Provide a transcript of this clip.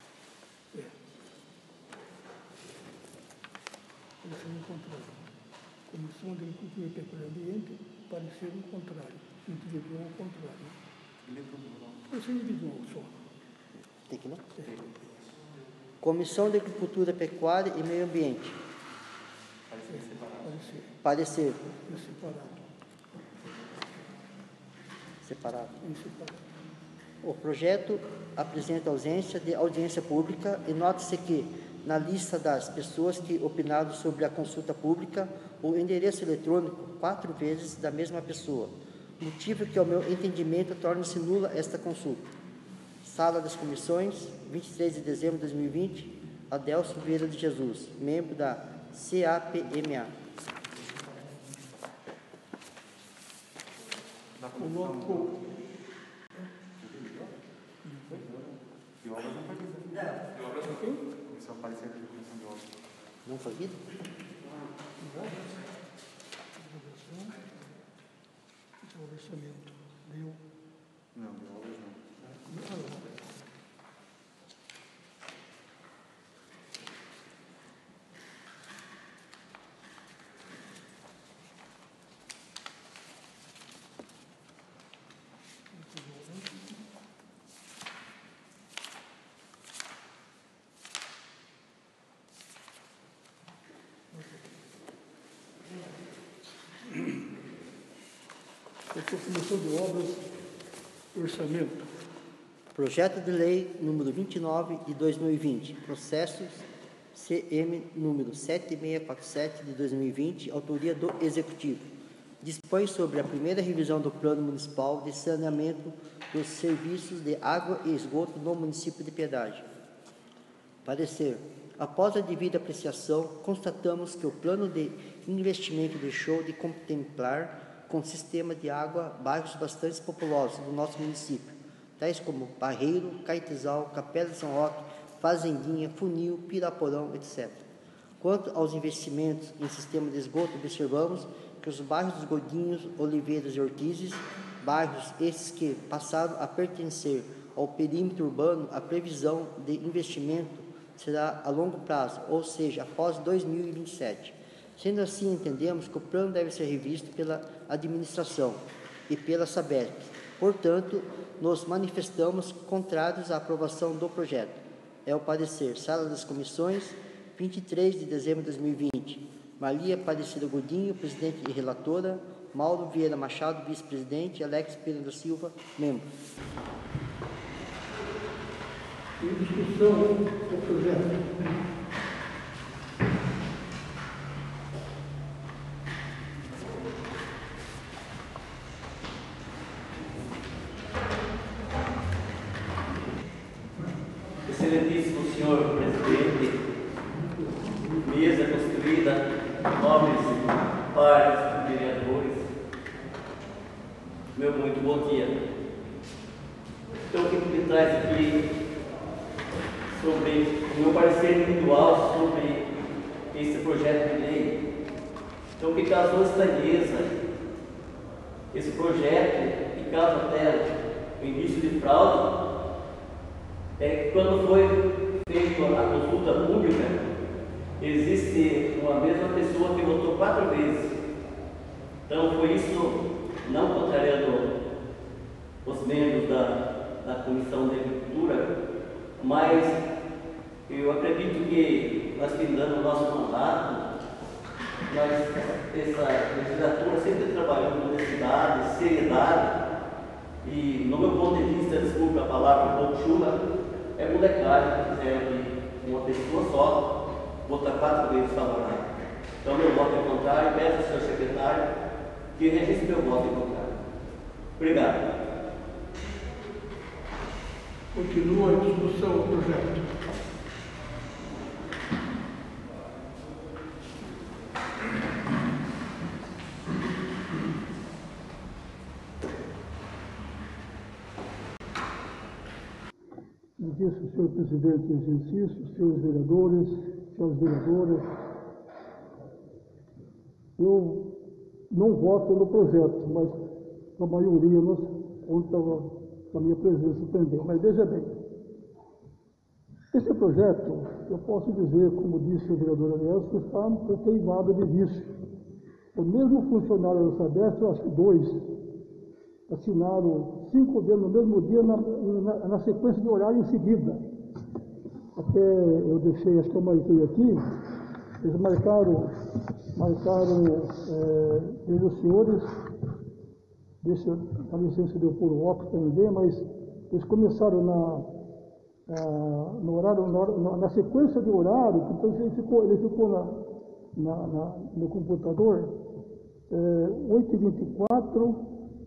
É. Parecer o contrário. Comissão de Agricultura e Pecuária e Ambiente, parecer o contrário. Individual ao contrário. Parecer individual só. Tem que não? Comissão de Agricultura, Pecuária e Meio Ambiente. Parecer. Parecer. Em separado. Separado. Separado. O projeto apresenta ausência de audiência pública e nota-se que, na lista das pessoas que opinaram sobre a consulta pública, o endereço eletrônico quatro vezes da mesma pessoa, motivo que, ao meu entendimento, torna-se nula esta consulta. Sala das Comissões, 23 de dezembro de 2020, Adelso Vieira de Jesus, membro da CAPMA. Coloco De obras não foi lida. De obras não foi? Comissão parecer de comissão de obras. Não foi lido? o orçamento. Deu. Não, obras não. Ah, não. Essa é a Comissão de Obras e Orçamento. Projeto de Lei número 29 de 2020, processos CM número 7647 de 2020, autoria do Executivo. Dispõe sobre a primeira revisão do Plano Municipal de Saneamento dos Serviços de Água e Esgoto no município de Piedade. Parecer. Após a devida apreciação, constatamos que o plano de investimento deixou de contemplar com sistema de água bairros bastante populosos do nosso município, tais como Barreiro, Caetizal, Capela de São Roque, Fazendinha, Funil, Piraporão, etc. Quanto aos investimentos em sistema de esgoto, observamos que os bairros dos Godinhos, Oliveiras e Ortizes, bairros esses que passaram a pertencer ao perímetro urbano, a previsão de investimento será a longo prazo, ou seja, após 2027. Sendo assim, entendemos que o plano deve ser revisto pela administração e pela Sabesp. Portanto, nos manifestamos contrários à aprovação do projeto. É o parecer. Sala das Comissões, 23 de dezembro de 2020. Maria Aparecida Godinho, presidente e relatora. Mauro Vieira Machado, vice-presidente. Alex Pereira Silva, membro. Em discussão o projeto. Excelentíssimo senhor presidente, mesa construída, nobres pares, vereadores, meu muito bom dia. Então, o que me traz aqui sobre o meu parecer individual sobre esse projeto de lei? Então, o que causou estranheza, esse projeto, e causa até o início de fraude, é que quando foi feita a consulta pública, existe uma mesma pessoa que votou quatro vezes. Então foi isso, não contrariando os membros da, da Comissão de Agricultura, mas eu acredito que nós findando o nosso mandato, nós, essa legislatura sempre trabalhou com honestidade, seriedade, e no meu ponto de vista, desculpe a palavra um pouco chula, é molecagem que fizeram de uma pessoa só votar quatro vezes favorável. Então, meu voto é contrário peço ao senhor secretário que registre meu voto em contrário. Obrigado. Continua a discussão do projeto. Disse o senhor presidente em exercício, senhores vereadores, senhoras vereadoras, eu não voto no projeto, mas a maioria nós conta com a minha presença também. Mas veja bem, esse projeto, eu posso dizer, como disse o vereador Ariel, que está um pouco queimado de vício. O mesmo funcionário da Sabesp, eu acho que dois, assinaram cinco vezes no mesmo dia, na, na, na, sequência de horário em seguida. Até eu deixei, acho que eu marquei aqui, eles marcaram, marcaram é, os senhores, deixa a licença de eu pôr o óculos ver, mas eles começaram na, a, no horário, na, na, sequência de horário, então ele ficou, ele ficou na, na, no computador, é, 8h24,